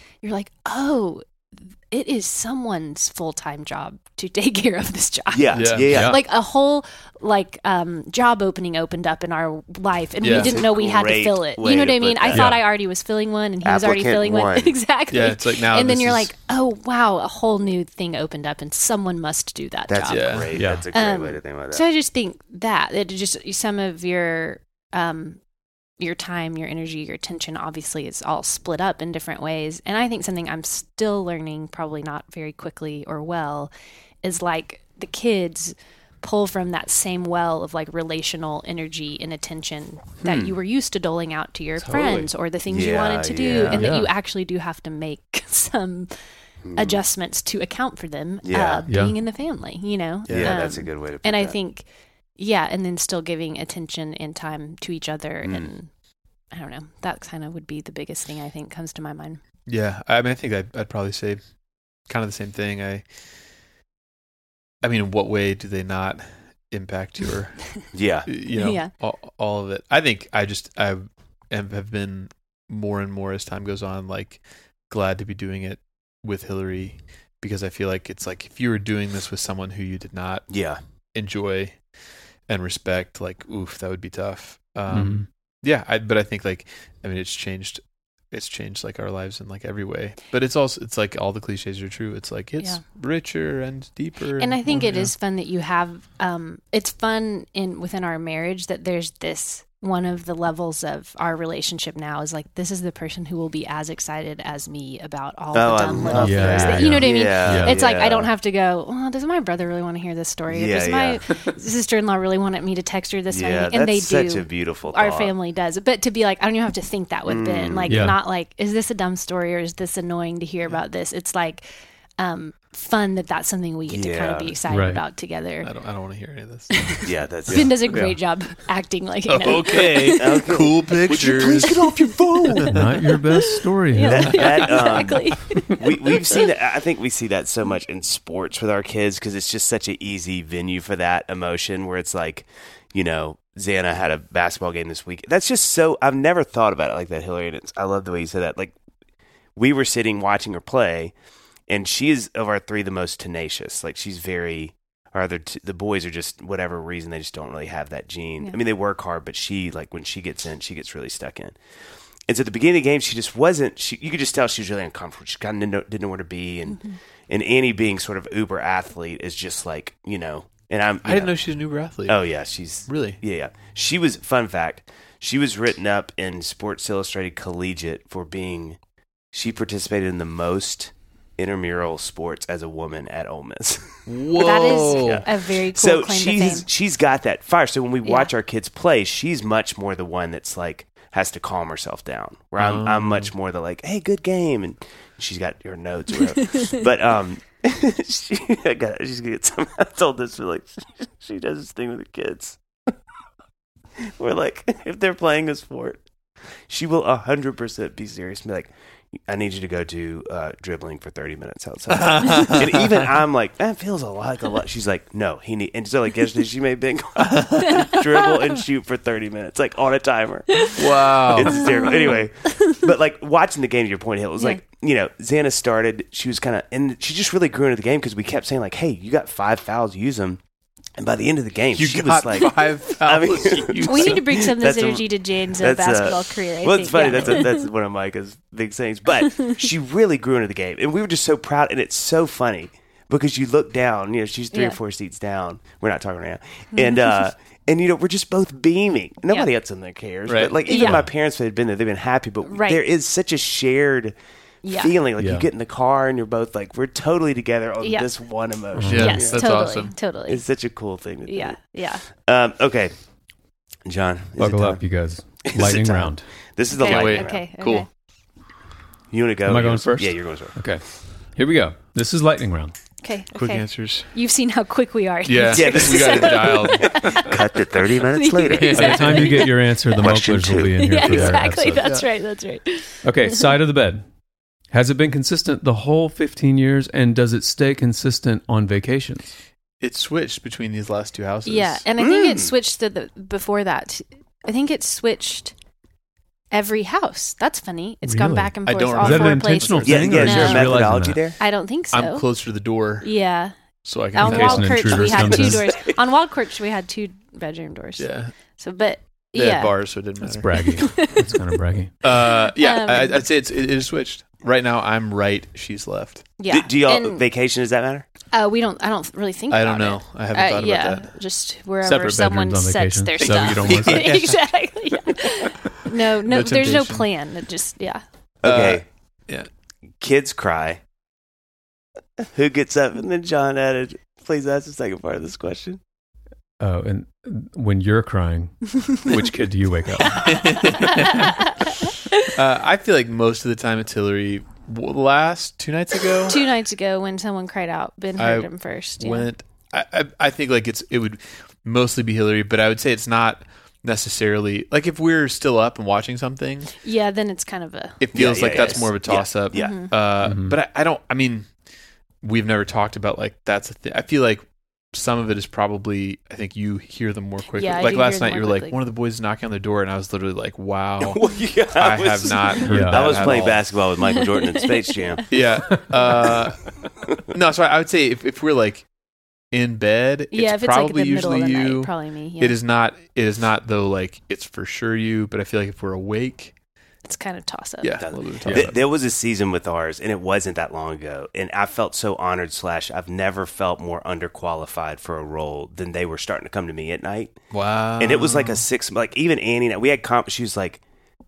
you're like, oh, it is someone's full time job to take care of this job. Yeah, yeah, Yeah. yeah. Yeah. Like a whole like um, job opening opened up in our life, and Yeah. we didn't know we had to Great fill it. way You know what to I mean? put I that. thought I already was filling one, and he was already Applicant filling one. one. exactly. Yeah, it's like now and then this you're is- like, oh wow, a whole new thing opened up, and someone must do that That's job. Yeah. great. Yeah. That's a great Um, way to think about that. So I just think that it just some of your um your time, your energy, your attention obviously is all split up in different ways. And I think something I'm still learning, probably not very quickly or well, is like the kids pull from that same well of like relational energy and attention that you were used to doling out to your friends or the things you Hmm. Yeah, wanted to do yeah. and that Yeah. you actually do have to make some adjustments to account for them Hmm. Yeah. uh, Yeah. being in the family, you know? Mm. yeah, that's a Um, good way to. Put and I that. think, yeah, and then still giving attention and time to each other, Mm. and I don't know, that kind of would be the biggest thing I think comes to my mind. Yeah, I mean, I think I'd, I'd probably say kind of the same thing. I, I mean, in what way do they not impact your, yeah, you know, Yeah. all, all of it? I think I just I am, have been more and more as time goes on, like glad to be doing it with Hillary because I feel like it's like if you were doing this with someone who you did not yeah, enjoy and respect, like oof, that would be tough. uh, Um, Mm-hmm. yeah I, but i think like i mean it's changed it's changed like our lives in like every way but it's also it's like all the cliches are true it's like it's Yeah. richer and deeper And I think more- it is fun that you have. Um, it's fun in within our marriage that there's this one of the levels of our relationship now is like this is the person who will be as excited as me about all Oh, I the dumb little love things that. that you know what I mean. Yeah, it's like yeah. I don't have to go. Well, does my brother really want to hear this story? Or Yeah, does my sister-in-law really want me to text her this? yeah. funny? And that's they do. such a beautiful. our thought. family does. But to be like, I don't even have to think that would Mm, Ben. Like, Yeah. not like, is this a dumb story or is this annoying to hear about this? It's like um, fun that that's something we get to kind Yeah. of be excited Right. about i together. don't, I don't want to hear any of this Yeah, that's Ben does a great job acting like you know. okay cool pictures get off your phone. Not your best story. Yeah. huh? That, um, exactly. we, we've seen that. I think we see that so much in sports with our kids because it's just such an easy venue for that emotion where it's like, you know, Xana had a basketball game this week. That's just so, I've never thought about it like that, Hillary. And it's, I love the way you said that. Like, we were sitting watching her play, and she is, of our three, the most tenacious. Like, she's very, our other, t- the boys are just, whatever reason, they just don't really have that gene. Yeah. I mean, they work hard, but she, like, when she gets in, she gets really stuck in. And so at the beginning of the game, she just wasn't. She, you could just tell she was really uncomfortable. She kind of didn't know, didn't know where to be, and Mm-hmm. and Annie being sort of uber athlete is just like you know. And I'm. i didn't know she's an uber athlete Oh yeah, she's really yeah yeah. She was fun fact. She was written up in Sports Illustrated Collegiate for being. She participated in the most intramural sports as a woman at Ole Miss. whoa That is a very cool so claim to she's fame. she's got that fire. So when we Yeah. watch our kids play, she's much more the one that's like has to calm herself down. Where I'm I'm much more the like, hey, good game, and she's got her notes. Or whatever. but um, she I got she's gonna get some. I told this to like she does this thing with the kids. We're like, if they're playing a sport, she will hundred percent be serious and be like. I need you to go do uh, dribbling for thirty minutes outside and even I'm like, that feels a lot like a lot. She's like, no, he need. And so like yesterday, she made Bing dribble and shoot for 30 minutes, like on a timer. wow It's hysterical. Anyway, but like watching the game, to your point, Hill, it was Yeah. like, you know, Xana started. She was kind of, and she just really grew into the game because we kept saying like, hey, you got five fouls, use them. And by the end of the game, you she got was like, five I mean- thousand we need to bring some of this That's a- energy to Jane's uh, that's, uh, basketball career. I well, think. it's funny. Yeah. That's a, that's one of Micah's big things. But she really grew into the game, and we were just so proud. And it's so funny because you look down. You know, she's three or Yeah. four seats down. We're not talking right now, and uh, and you know, we're just both beaming. Nobody else in there cares. Right. But like even Yeah. my parents had been there, they've been happy. But Right. there is such a shared. Yeah. Feeling like you Yeah. get in the car and you're both like we're totally together on Yeah. this one emotion. Yeah, yes, that's totally, awesome. totally. It's such a cool thing. To yeah, yeah. Do. Um, okay, John, is it Buckle time? up, you guys. Is it Lightning time? round. This is the okay, lightning wait. round. okay, okay. Cool. You want to go? Am I going You're- first? Yeah, you're going first. Okay. Here we go. This is lightning round. Okay, quick okay. answers You've seen how quick we are. yeah, Yeah, this we got it dialed Cut to 30 minutes later. By the time you get your answer, the Question Moklers will two. be in here Yeah, for their exactly. episode. That's right. That's right. Okay, side of the bed. Has it been consistent the whole 15 years, and does it stay consistent on vacations? it switched between these last two houses Yeah, and I think Mm. it switched to the before that. I think it switched every house. That's funny. It's gone Really? back and I forth don't all Is that four an intentional places. thing? Yeah, yeah. Is No. there a Just realizing methodology that. there? I don't think so. I'm closer to the door, yeah. so I can. On In case an Waldkirch, we intruder had comes two in. doors. On Waldkirch, we had two bedroom doors. Yeah, So, but they had yeah. bars, so it didn't That's matter. braggy. That's kind of braggy. Uh, yeah, Um, I, I'd say it's, it is switched. Right now, I'm right. She's left. Do, yeah. do y'all And, vacation? Does that matter? uh, we don't. I don't really think. I don't about know. it. I haven't Uh, thought yeah, about that. just wherever Separate someone bedrooms on sets vacation, their so you stuff. don't want that. exactly. yeah. No, no. No there's no temptation. plan. It just yeah. Okay. yeah. Kids cry. Who gets up? And then John added, "Please ask the second part of this question." Oh, and when you're crying, which kid do you wake up? Uh, I feel like most of the time it's Hillary. W- Last two nights ago, Two nights ago, when someone cried out, Ben I heard him first. Yeah. went. I, I I think like it's it would mostly be Hillary, but I would say it's not necessarily like if we're still up and watching something, yeah, then it's kind of a mm-hmm. it feels yeah, like yeah, that's yes. more of a Yeah, toss up. yeah. Uh, Mhm. But I, I don't. I mean, we've never talked about like that's a thing. I feel like some of it is probably. I think you hear them more quickly. Yeah, I like do last hear them night, you were more like, quickly. one of the boys is knocking on the door, and I was literally like, wow. Well, yeah, I was- have not heard. Yeah. that I was at playing all. basketball with Michael Jordan at Space Jam. Yeah. Uh, no, so I I would say if, if we're like in bed, yeah. it's if it's like in probably the middle usually of the you. night, probably me. Yeah. It is not. It is not though. Like it's for sure you. But I feel like if we're awake, It's kind of toss up. yeah, a little bit of Th- toss-up. there was a season with ours, and it wasn't that long ago, and I felt so honored. Slash, I've never felt more underqualified for a role than they were starting to come to me at night, Wow. and it was Um, like a six. Like even Annie, and I- we had comp. She was like,